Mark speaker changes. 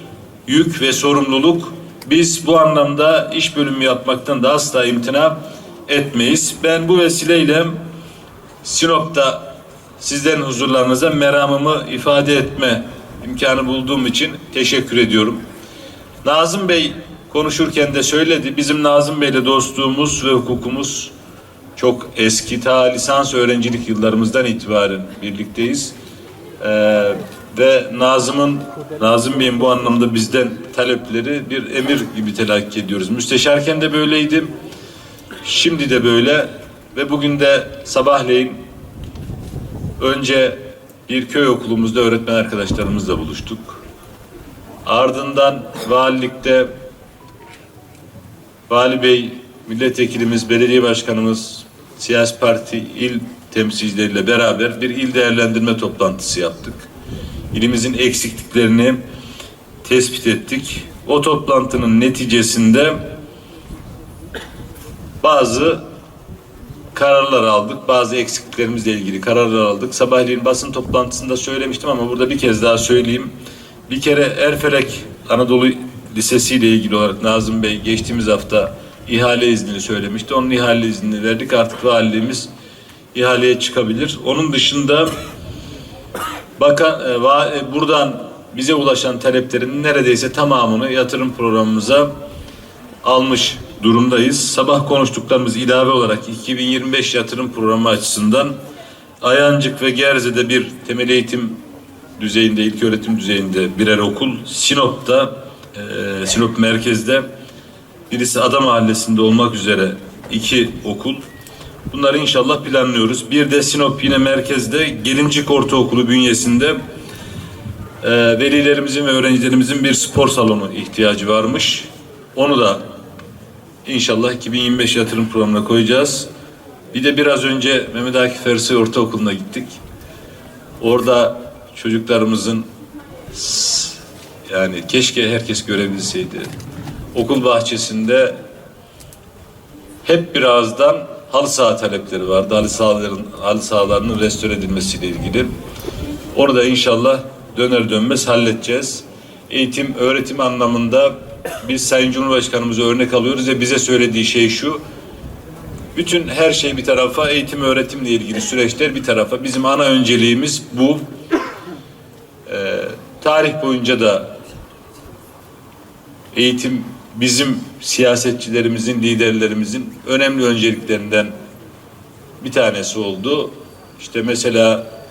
Speaker 1: yük ve sorumluluk. Biz bu anlamda iş bölümü yapmaktan da asla imtina etmeyiz. Ben bu vesileyle Sinop'ta sizlerin huzurlarınıza meramımı ifade etme imkanı bulduğum için teşekkür ediyorum. Nazım Bey konuşurken de söyledi. Bizim Nazım Bey'le dostluğumuz ve hukukumuz çok eski. Ta lisans öğrencilik yıllarımızdan itibaren birlikteyiz. Ee, ve Nazım'ın, Nazım Bey'in bu anlamda bizden talepleri bir emir gibi telakki ediyoruz. Müsteşarken de böyleydim. Şimdi de böyle ve bugün de sabahleyin önce bir köy okulumuzda öğretmen arkadaşlarımızla buluştuk. Ardından valilikte Vali Bey, milletvekilimiz, belediye başkanımız, siyasi parti il temsilcileriyle beraber bir il değerlendirme toplantısı yaptık. İlimizin eksikliklerini tespit ettik. O toplantının neticesinde bazı kararlar aldık. Bazı eksikliklerimizle ilgili kararlar aldık. Sabahleyin basın toplantısında söylemiştim ama burada bir kez daha söyleyeyim. Bir kere Erfelek Anadolu Lisesi ile ilgili olarak Nazım Bey geçtiğimiz hafta ihale iznini söylemişti. Onun ihale iznini verdik. Artık valiliğimiz ihaleye çıkabilir. Onun dışında bakan e, e, buradan bize ulaşan taleplerin neredeyse tamamını yatırım programımıza almış durumdayız. Sabah konuştuklarımız ilave olarak 2025 yatırım programı açısından Ayancık ve Gerze'de bir temel eğitim düzeyinde, ilk öğretim düzeyinde birer okul. Sinop'ta, e, Sinop merkezde birisi Ada Mahallesi'nde olmak üzere iki okul. Bunları inşallah planlıyoruz. Bir de Sinop yine merkezde Gelincik Ortaokulu bünyesinde e, velilerimizin ve öğrencilerimizin bir spor salonu ihtiyacı varmış. Onu da İnşallah 2025 yatırım programına koyacağız. Bir de biraz önce Mehmet Akif Ersoy Ortaokulu'na gittik. Orada çocuklarımızın yani keşke herkes görebilseydi. Okul bahçesinde hep birazdan halı saha talepleri vardı. Halı sahaların halı sahalarının restore edilmesiyle ilgili. Onu da inşallah döner dönmez halledeceğiz. Eğitim, öğretim anlamında biz Sayın Cumhurbaşkanımıza örnek alıyoruz ve bize söylediği şey şu. Bütün her şey bir tarafa, eğitim öğretimle ilgili süreçler bir tarafa. Bizim ana önceliğimiz bu. Tarih boyunca da eğitim bizim siyasetçilerimizin, liderlerimizin önemli önceliklerinden bir tanesi oldu. İşte mesela